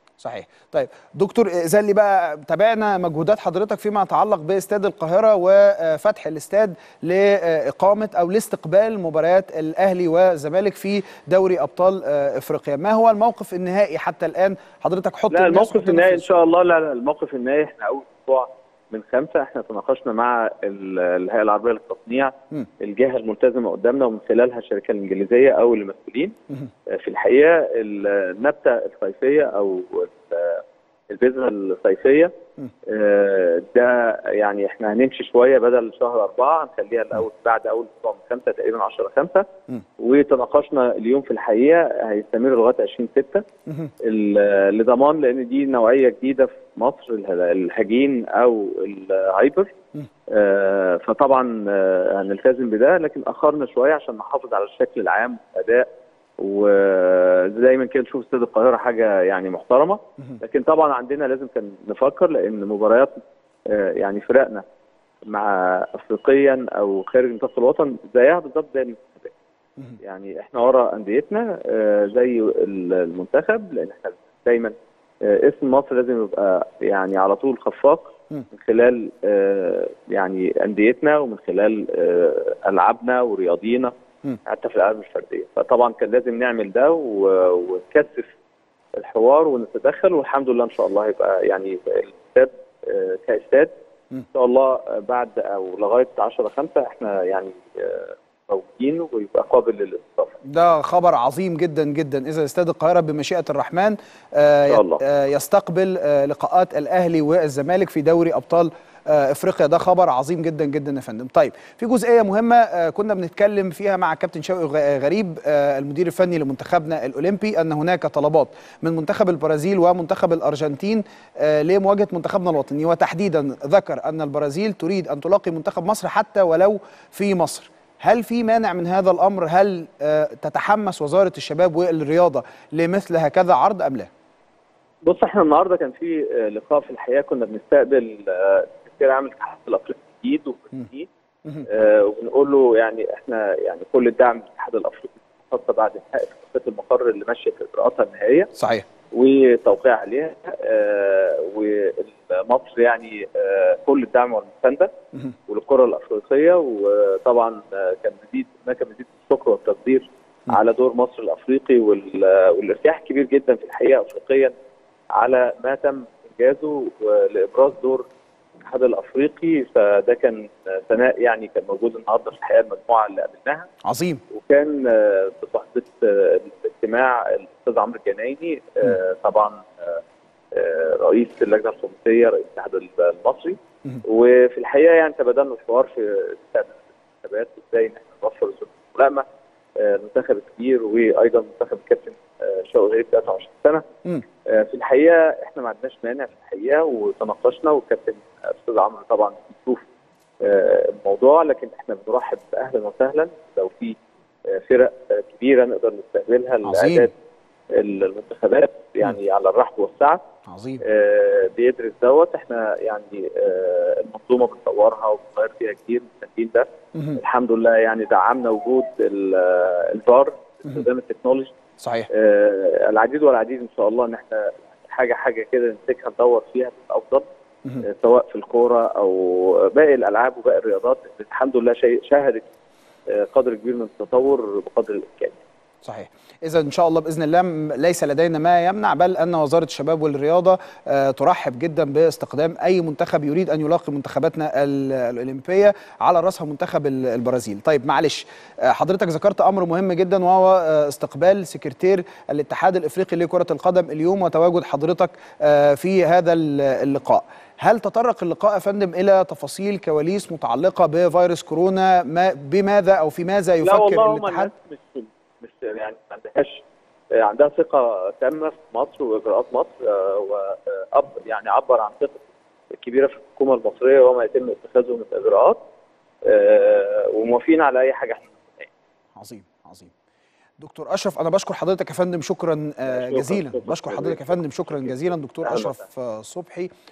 صحيح. طيب دكتور زلي بقى تابعنا مجهودات حضرتك فيما يتعلق باستاد القاهرة وفتح الاستاد لإقامة أو لاستقبال مباريات الأهلي والزمالك في دوري أبطال إفريقيا. ما هو الموقف النهائي حتى الآن؟ حضرتك حط لا الموقف النهائي إن شاء الله. لا لا الموقف النهائي إحنا أول أسبوع من خمسة إحنا تناقشنا مع الهيئة العربية للتصنيع. الجهة الملتزمة قدامنا ومن خلالها الشركة الإنجليزية أو المسؤولين في الحقيقة النبتة الصيفية أو البذره الصيفية آه، ده يعني إحنا هنمشي شوية بدل شهر أربعة هنخليها الأول بعد أول أسبوع من خمسة تقريبا 10 5 وتناقشنا اليوم في الحقيقة هيستمر لغاية 20 6 لضمان لأن دي نوعية جديدة في مصر الهجين أو الهايبر. آه، فطبعا آه، هنلتزم بده لكن أخرنا شوية عشان نحافظ على الشكل العام والاداء ودايما كده نشوف استاد القاهرة حاجة يعني محترمة. لكن طبعا عندنا لازم كان نفكر لأن مباريات يعني فرقنا مع افريقيا أو خارج نطاق الوطن زيها بالظبط زي المنتخبات يعني إحنا ورا أنديتنا زي المنتخب لأن إحنا دايما اسم مصر لازم يبقى يعني على طول خفاق من خلال يعني أنديتنا ومن خلال ألعابنا ورياضينا. حتى في الألعاب الفردية فطبعا كان لازم نعمل ده ونكثف الحوار ونتدخل والحمد لله إن شاء الله يبقى يعني الاستاد كاستاد إن شاء الله بعد أو لغاية 10 5 إحنا يعني موجودين ويبقى قابل للاستضافة. ده خبر عظيم جدا جدا إذا استاد القاهرة بمشيئة الرحمن شاء الله. يستقبل لقاءات الأهلي والزمالك في دوري أبطال إفريقيا. ده خبر عظيم جدا جدا يا فندم. طيب في جزئية مهمة كنا بنتكلم فيها مع كابتن شوقي غريب المدير الفني لمنتخبنا الأولمبي أن هناك طلبات من منتخب البرازيل ومنتخب الأرجنتين لمواجهة منتخبنا الوطني. وتحديدا ذكر أن البرازيل تريد أن تلاقي منتخب مصر حتى ولو في مصر. هل في مانع من هذا الأمر؟ هل تتحمس وزارة الشباب والرياضة لمثل هكذا عرض أم لا؟ بص إحنا النهارده كان في لقاء في الحقيقة كنا بنستقبل كتير عامل الاتحاد الافريقي الجديد وجديد آه وبنقول له يعني إحنا يعني كل الدعم للاتحاد الأفريقي خاصه بعد انتهاء اتفاقيه المقر اللي ماشية في إجراءاتها النهائية. صحيح. وتوقيع عليها. آه ومصر يعني آه كل الدعم والمساندة وللقرى الأفريقية. وطبعا كان مزيد هناك مزيد الشكر والتقدير على دور مصر الأفريقي والارتياح كبير جدا في الحقيقة افريقيا على ما تم إنجازه لإبراز دور الاتحاد الأفريقي فده كان ثناء يعني كان موجود النهارده في الحقيقة المجموعة اللي قابلناها. عظيم. وكان بصحبه الاجتماع الأستاذ عمرو الجنايني طبعا رئيس اللجنة الخماسية رئيس الاتحاد المصري. وفي الحقيقة يعني تبادلنا الحوار في الانتخابات وازاي إن إحنا نوفر الملائمة المنتخب الكبير وأيضا منتخب الكابتن شوقي غريب 23 سنة. في الحقيقة إحنا ما عندناش مانع في الحقيقة وتناقشنا والكابتن أستاذ عمرو طبعا بيشوف الموضوع لكن إحنا بنرحب أهلا وسهلا. لو في فرق كبيرة نقدر نستقبلها لاعداد المنتخبات يعني على الرحب والسعة. عظيم. آه بيدرس دوت. إحنا يعني آه المنظومة بنطورها وبنغير فيها كتير مستنيين ده. الحمد لله يعني دعمنا وجود الفار استخدام التكنولوجي. صحيح. آه العديد والعديد إن شاء الله إن إحنا حاجة حاجة كده نمسكها ندور فيها في أفضل آه سواء في الكورة أو باقي الألعاب وباقي الرياضات. الحمد لله شهدت آه قدر كبير من التطور بقدر الإمكان. صحيح. إذا إن شاء الله بإذن الله ليس لدينا ما يمنع بل أن وزارة الشباب والرياضة ترحب جدا باستخدام أي منتخب يريد أن يلاقي منتخباتنا الأولمبية على رأسها منتخب البرازيل. طيب معلش حضرتك ذكرت أمر مهم جدا وهو استقبال سكرتير الاتحاد الإفريقي لكرة القدم اليوم وتواجد حضرتك في هذا اللقاء. هل تطرق اللقاء يا فندم إلى تفاصيل كواليس متعلقة بفيروس كورونا؟ ما بماذا أو في ماذا يفكر لا والله الاتحاد؟ مش مش يعني ما عندهاش عندها ثقة تامة في مصر وإجراءات مصر وأب يعني عبر عن ثقة كبيرة في الحكومة المصرية وما يتم اتخاذه من إجراءات وموافقين على أي حاجة إحنا عظيم عظيم. دكتور أشرف أنا بشكر حضرتك يا فندم شكرا جزيلا. بشكر حضرتك يا فندم شكرا جزيلا. دكتور أشرف صبحي.